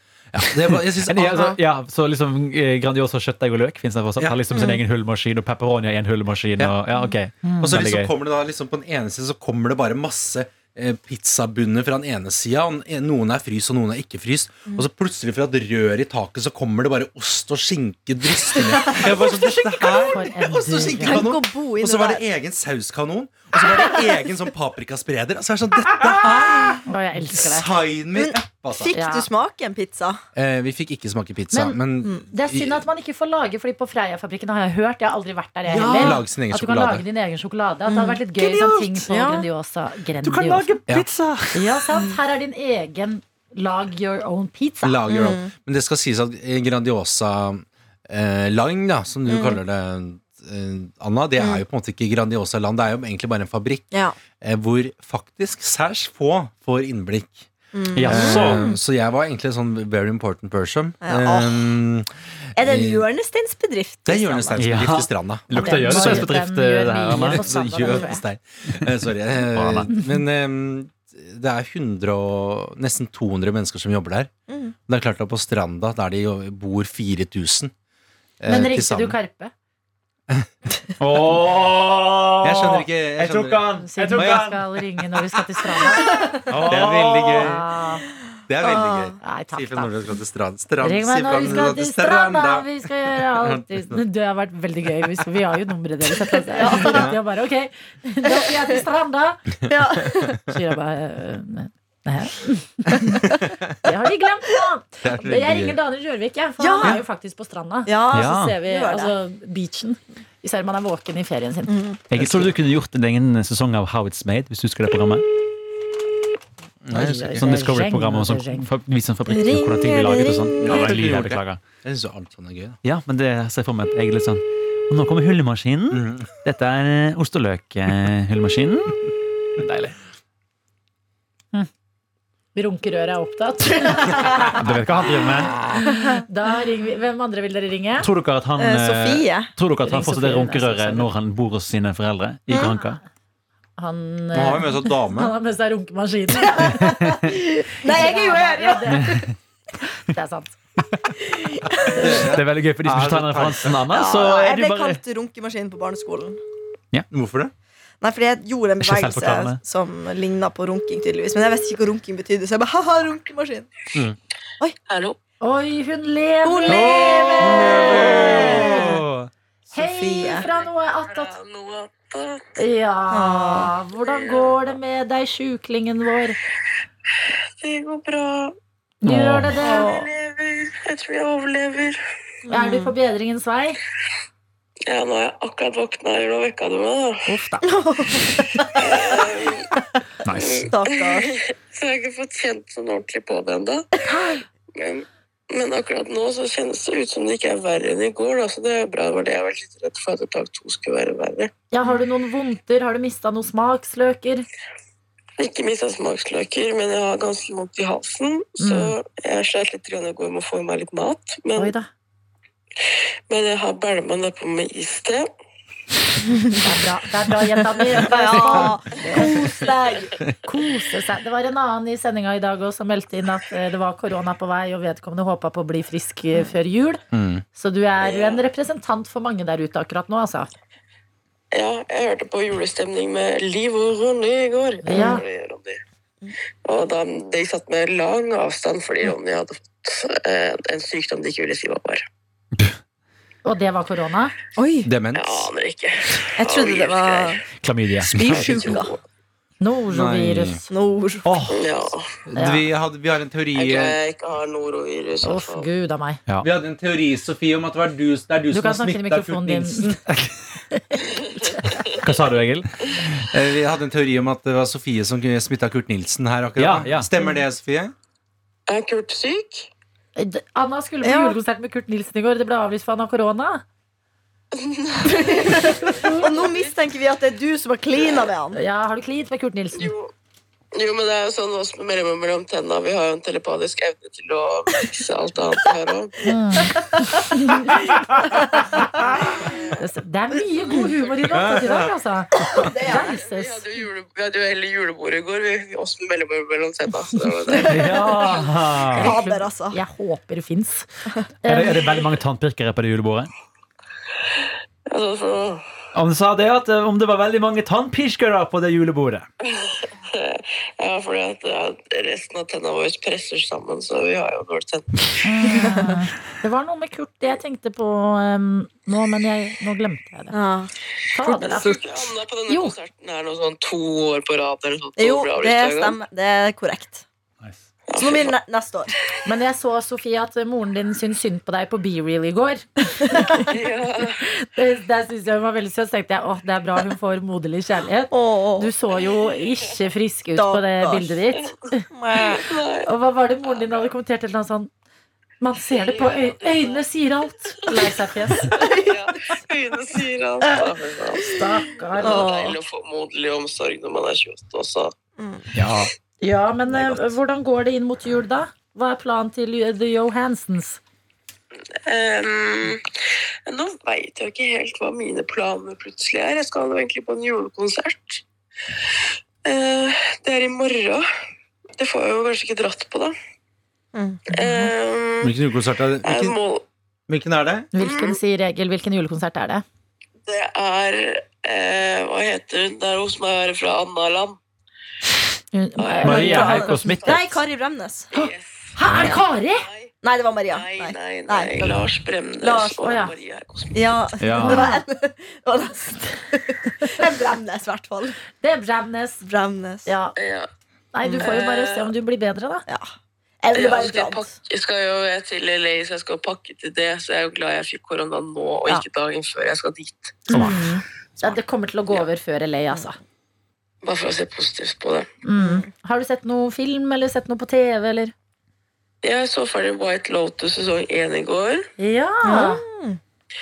Ja, det var, jeg synes, Ja, altså, ja, så liksom eh, Grandiosa kjøttdeig og løk fins der fortsatt. Ja. Har liksom sin egen hullmaskin, og pepperoni har en hullmaskin. Ja. Og, ja, ok. Og så Veldig liksom gøy. kommer det da liksom På den ene siden så kommer det bare masse eh, pizzabunner fra den ene sida. og den- e-, Noen er fryst, og noen er ikke fryst. Og så plutselig fra et rør i taket så kommer det bare ost og skinke dryssende. Jeg bare sånn, dette her- For en Ost og dyr- Tenk å skinkekanon. bo Og inni så var der. det egen sauskanon. Og så var det egen sånn paprikaspreder. Altså, jeg er sånn, dette her Å, jeg elsker det. Sign me Men up, altså. Fikk Ja. du smake en pizza? Eh, vi fikk ikke smake pizza, Men- mm. men, Det er synd at man ikke får lage, Fordi på Freia-fabrikken har jeg hørt. Jeg har aldri vært der, jeg Ja. heller. Lage sin egen At du kan sjokolade. Mm. lage din egen sjokolade. At det hadde vært litt gøy sånn ting på Ja. Grandiosa. Du kan Grandiosa. lage Ja. pizza! Ja, sant? Her er din egen Lag your own pizza. Lager opp. Men det skal sies at Grandiosa eh, Lang, da, som du kaller det, eh, Anna, det er jo på en måte ikke Grandiosa Land. Det er jo egentlig bare en fabrikk Ja. eh, hvor faktisk særs få får innblikk. Jaså. Eh, så jeg var egentlig en sånn very important person. Ja, Eh, Er det en Eh, hjørnesteinsbedrift? i det er Stranda? hjørnesteinsbedrift Ja. i Stranda. Lukter Den gjøresveisbedrift gjør der. mye Anna. for Så standarden, tror jeg. Hjørnestein. altså, Eh, Sorry. eh, Bra, da. Men eh, det er 100 og nesten 200 mennesker som jobber der. Mm. Det er klart at på Stranda, der de jo bor 4000 eh, Men til ringte du sammen. Karpe? Åh! Jeg skjønner ikke jeg Jeg tok han! skjønner. Jeg Siden du tok han! skal ringe når du skal til stranda. Det er veldig gøy. Ah, Det er veldig gøy. Nei, takk, Si fra da. når du skal til strand. strand. Ring si meg fra når vi skal du til stranda! Vi skal gjøre alt. vi- Det har vært veldig gøy. hvis- Vi har jo nummeret deres. etter oss. Jeg har rett i å bare OK, da skal jeg til stranda. Ja. Så sier jeg bare «Øh, Hæ? Det har de glemt nå! Det er veldig Jeg gøy. ringer Daniel Rørvik, jeg. For Ja. han er jo faktisk på stranda. Ja, Ja. Så ser vi Gjør det. Mm. altså, beachen. Især om man er våken i ferien sin. Jeg tror du kunne gjort en egen sesong av How It's Made. Hvis du husker det programmet Nei, jeg husker ikke. Sånn Discovery-program og sånn. Vis en fabrikk og hvordan ting blir laget og sånn. Ja, det er livet, jeg beklager. Jeg syns alt sånn er gøy. Da. Ja, men det ser jeg for meg at jeg er litt sånn Og nå kommer hullemaskinen. Dette er eh, ost og eh, løk-hullemaskinen. Deilig. Runkerøret er opptatt. Du vet hva han driver med? Da ringer vi. Hvem andre vil dere ringe? Tror dere at han, Eh, eh, Sofie. tror Ring dere at han fortsatt Sofie, er det er runkerøret så når han bor hos sine foreldre? I Granca? Han, Nå har vi eh, med oss en dame. han har med seg runkemaskinen. Nei, jeg er jo her! Ja, det, det er sant. Det er veldig gøy, for de som ikke tar den referansen, Anna, så jeg er du ble bare kalt runkemaskin på barneskolen. Hvorfor det? Nei, fordi jeg gjorde en Ikke bevegelse selvforklarende. som ligna på runking, tydeligvis. Men jeg visste ikke hva runking betydde, så jeg bare ha-ha, runkemaskin. Hallo? Oi, hun lever! Hun lever! Åh. Hei Sofie. fra noe attåt. Ja, hvordan går det med deg, sjuklingen vår? Det går bra. Gjør det det? Jeg lever. Jeg tror jeg overlever. Er du på bedringens vei? Ja, nå har jeg akkurat våkna. Eller nå vekka du meg, da. Uff da. Nice. Stakkars. Så jeg har ikke fått kjent sånn ordentlig på det ennå. Men, men akkurat nå så kjennes det ut som det ikke er verre enn i går. Da. Så det er bra. Det var det jeg var litt redd for, at dag to skulle være verre. Ja, har du noen vondter? Har du mista noen smaksløker? Ikke mista smaksløker, men jeg har ganske vondt i halsen. Så jeg slet litt grann i går med å få i meg litt mat. Men Mm. Oi da. Men jeg har bælma nedpå med is til. Det er bra, det er bra jenta mi. Ja, kos deg. Kose seg. Det var en annen i sendinga i dag også som meldte inn at eh, det var korona på vei, og vedkommende håpa på å bli frisk eh, før jul. Mm. Så du er en representant for mange der ute akkurat nå, altså. Ja, jeg hørte på julestemning med Liv og Ronny i går. Jeg Ja. hører det, Ronny. Og da, de satt med lang avstand fordi Ronny hadde fått eh, en sykdom de ikke ville si hva var. Og det var korona. Oi, Jeg Demens. aner ikke. jeg trodde det var Klamydia. spysjuka. Norovirus. Nord. Åh, Ja. Vi, hadde, vi har en teori Jeg tror jeg ikke har norovirus. i hvert Uff, fall. eh, gud a meg. Vi hadde en teori, Sofie, om at det, var du, det er du, Du som kan har snakke inn i smitta Kurt mikrofonen din. Nilsen. hva sa du, Egil? Eh, Vi hadde en teori om at det var Sofie som smitta Kurt Nilsen her Ja, akkurat. ja. Stemmer det, Sofie? Er Kurt syk? D- Anna skulle på Ja. julekonsert med Kurt Nilsen i går. Det ble avlyst for han har korona. Og nå mistenker vi at det er du som har klina med han. Ja, har du klint med Kurt Nilsen? Jo. Jo, men det er jo sånn oss med mellom, mellom tenna. Vi har jo en telepatisk evne til å fikse alt annet her òg. Mm. Det er mye god humor i Råttet i dag, altså. Vi Jesus. hadde jo jule, vi hadde jo hele julebordet i går, vi. Oss med mellomrom mellom seta. Så det var det. Ja. Fader, altså. Jeg håper det fins. Er, det, er det veldig mange tannpirkere på det julebordet? Altså, så, Han sa det at eh, om det var veldig mange tannpirkere på det julebordet. ja, fordi at ja, resten av tenna våre presser sammen, så vi har jo dårlige tenner. Det var noe med Kurt jeg tenkte på um, nå, men jeg, nå glemte jeg det. Ja. Fader, Men da. Fikk Anna på denne Jo. konserten her noe sånn to år på rad eller noe sånt? Jo, så bra det blitt en gang. stemmer. Det er korrekt. Så nå blir det ne- neste år. Men jeg så, Sofie, at moren din syntes synd på deg på BeReal i går. Ja. Det, det synes jeg var veldig søtt. Så tenkte jeg åh, det er bra hun får moderlig kjærlighet. Du så jo ikke frisk ut på det Stakkars. bildet ditt. Nei. Og hva var det moren din hadde kommentert? Et eller annet sånn Man ser det på øy øynene, sier alt. Lei seg-fjes. Ja, Øynene sier alt. da, men da. Stakkar. Det er deilig å få moderlig omsorg når man er 28 også. Ja. Ja, men eh, hvordan går det inn mot jul, da? Hva er planen til eh, The Johansens? Ehm, nå veit jeg ikke helt hva mine planer plutselig er. Jeg skal jo egentlig på en julekonsert. Eh, det er i morgen. Det får jeg jo kanskje ikke dratt på, da. Mm. Ehm, Hvilken julekonsert er det? jeg Hvilken, må- hvilken er det? Hvilken, sier Egil, hvilken julekonsert er det? det er eh, Hva heter hun der hos meg er fra Annaland? Hun- Maria Haukaas Smith. Nei, Kari Bremnes. Yes. Hæ, er det Kari? Nei, Nei, det var Maria. nei, Nei. nei. Nei. nei. Lars Bremnes Lars, og å ja. Maria Kosmo. Ja, Ja. det var en, det var nesten. en Bremnes, i hvert fall. Det er Bramnes. Bremnes. Ja. Ja. Nei, du får jo bare se om du blir bedre, da. Ja. Jeg ville Ja, altså, bare skal jeg, dratt. pakke, jeg skal jo jeg er til LA, så jeg skal pakke til det. Så jeg er jo glad jeg fikk korona nå, og Ja. ikke dagen før jeg skal dit. Ja, det kommer til å gå over før LA, altså. Bare for å se positivt på det. Mm. Har du sett noe film, eller sett noe på TV, eller? Jeg så ferdig White Lotus sesong én i går. Ja!